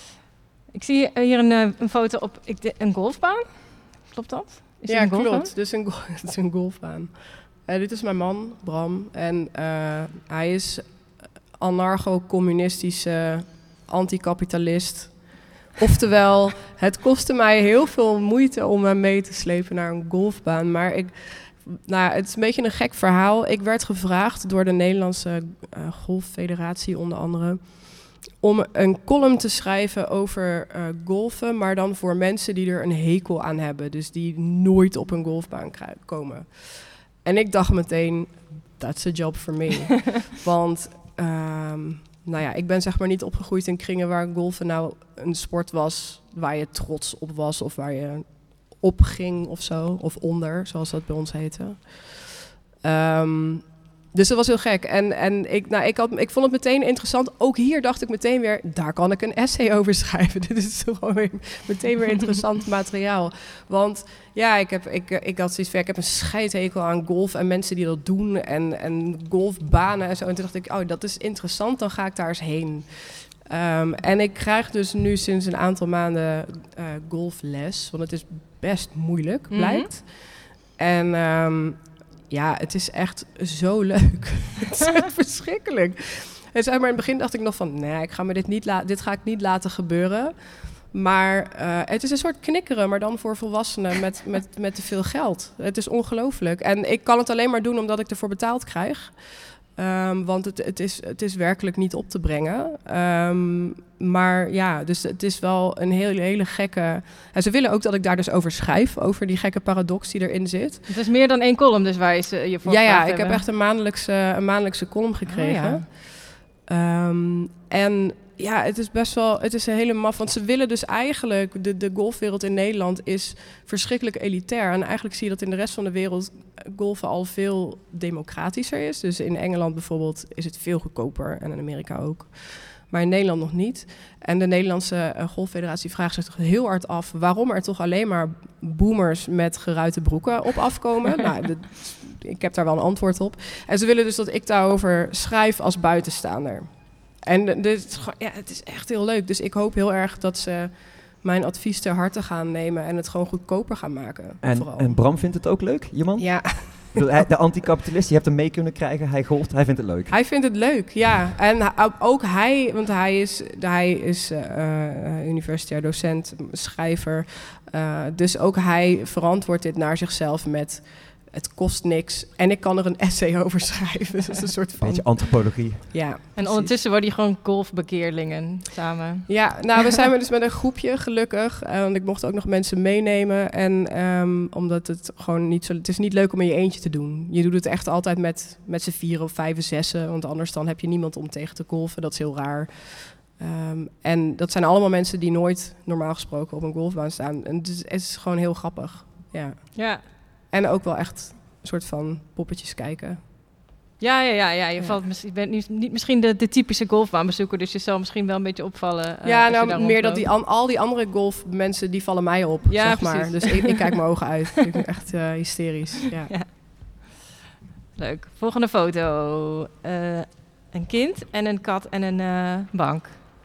ik zie hier een, eh, een foto op ik, de- een golfbaan. Klopt dat? Is ja, een klopt. Dus een, het is een golfbaan. Eh, dit is mijn man, Bram. En eh, hij is anarcho-communistische anticapitalist. Oftewel, het kostte mij heel veel moeite om hem mee te slepen naar een golfbaan. Maar ik, nou, het is een beetje een gek verhaal. Ik werd gevraagd door de Nederlandse eh, Golffederatie onder andere... om een column te schrijven over eh, golfen, maar dan voor mensen die er een hekel aan hebben. Dus die nooit op een golfbaan komen. En ik dacht meteen, that's a job for me. Want, ehm, nou ja, ik ben zeg maar niet opgegroeid in kringen waar golfen nou een sport was waar je trots op was of waar je op ging of zo. Of onder, zoals dat bij ons heette. Ehm, dus dat was heel gek. En, en ik, nou, ik, had, ik vond het meteen interessant. Ook hier dacht ik meteen weer, daar kan ik een essay over schrijven. Dit is gewoon weer, meteen weer interessant materiaal. Want ja, ik, heb, ik, ik had zoiets van, ik heb een scheidhekel aan golf en mensen die dat doen. En, en golfbanen en zo. En toen dacht ik, oh, dat is interessant, dan ga ik daar eens heen. Ehm, en ik krijg dus nu sinds een aantal maanden eh, golfles. Want het is best moeilijk, Mhm. blijkt. En ehm, ja, het is echt zo leuk. het is echt verschrikkelijk. En zeg maar in het begin dacht ik nog van, nee, ik ga me dit niet dit ga ik niet laten gebeuren. Maar eh, het is een soort knikkeren, maar dan voor volwassenen met, met, met te veel geld. Het is ongelooflijk. En ik kan het alleen maar doen omdat ik ervoor betaald krijg. Ehm, want het, het, is, het is werkelijk niet op te brengen. Ehm, maar ja, dus het is wel een hele, hele gekke... En ze willen ook dat ik daar dus over schrijf, over die gekke paradox die erin zit. Het is meer dan één column, dus waar je je voor Ja, ja, ik heb echt een maandelijkse, een maandelijkse column gekregen. Oh, ja. Ehm, en ja, het is best wel, het is een hele maf, want ze willen dus eigenlijk, de, de golfwereld in Nederland is verschrikkelijk elitair. En eigenlijk zie je dat in de rest van de wereld golfen al veel democratischer is. Dus in Engeland bijvoorbeeld is het veel goedkoper en in Amerika ook. Maar in Nederland nog niet. En de Nederlandse eh, Golffederatie vraagt zich toch heel hard af waarom er toch alleen maar boomers met geruite broeken op afkomen. nou, de- ik heb daar wel een antwoord op. En ze willen dus dat ik daarover schrijf als buitenstaander. En dit ja, het is echt heel leuk. Dus ik hoop heel erg dat ze mijn advies ter harte gaan nemen en het gewoon goedkoper gaan maken. En, vooral. en Bram vindt het ook leuk, je man? ja, De anticapitalist, je hebt hem mee kunnen krijgen, hij golft, hij vindt het leuk. hij vindt het leuk, ja. En ook hij, want hij is, hij is eh, universitair docent, schrijver. Eh, dus ook hij verantwoordt dit naar zichzelf met... Het kost niks en ik kan er een essay over schrijven. Dat is een soort van... Beetje antropologie. Ja, En precies. ondertussen worden die gewoon golfbekeerlingen samen. Ja, nou, we zijn dus met een groepje, gelukkig. Eh, want ik mocht ook nog mensen meenemen. En ehm, omdat het gewoon niet zo... Het is niet leuk om in je eentje te doen. Je doet het echt altijd met, met z'n vieren of vijf, zessen. Want anders dan heb je niemand om tegen te golfen. Dat is heel raar. Ehm, en dat zijn allemaal mensen die nooit normaal gesproken op een golfbaan staan. En het is, het is gewoon heel grappig. Ja. Ja. En ook wel echt een soort van poppetjes kijken. Ja, ja, ja, ja. Je, Ja. Valt, je bent niet, niet misschien de, de typische golfbaanbezoeker, dus je zal misschien wel een beetje opvallen. eh, ja, nou meer dat die, an- al die andere golfmensen die vallen mij op, Ja, zeg maar. Dus ik, ik kijk mijn ogen uit. Ik ben echt eh, hysterisch. Ja. Leuk. Volgende foto. Eh, een kind en een kat en een bank.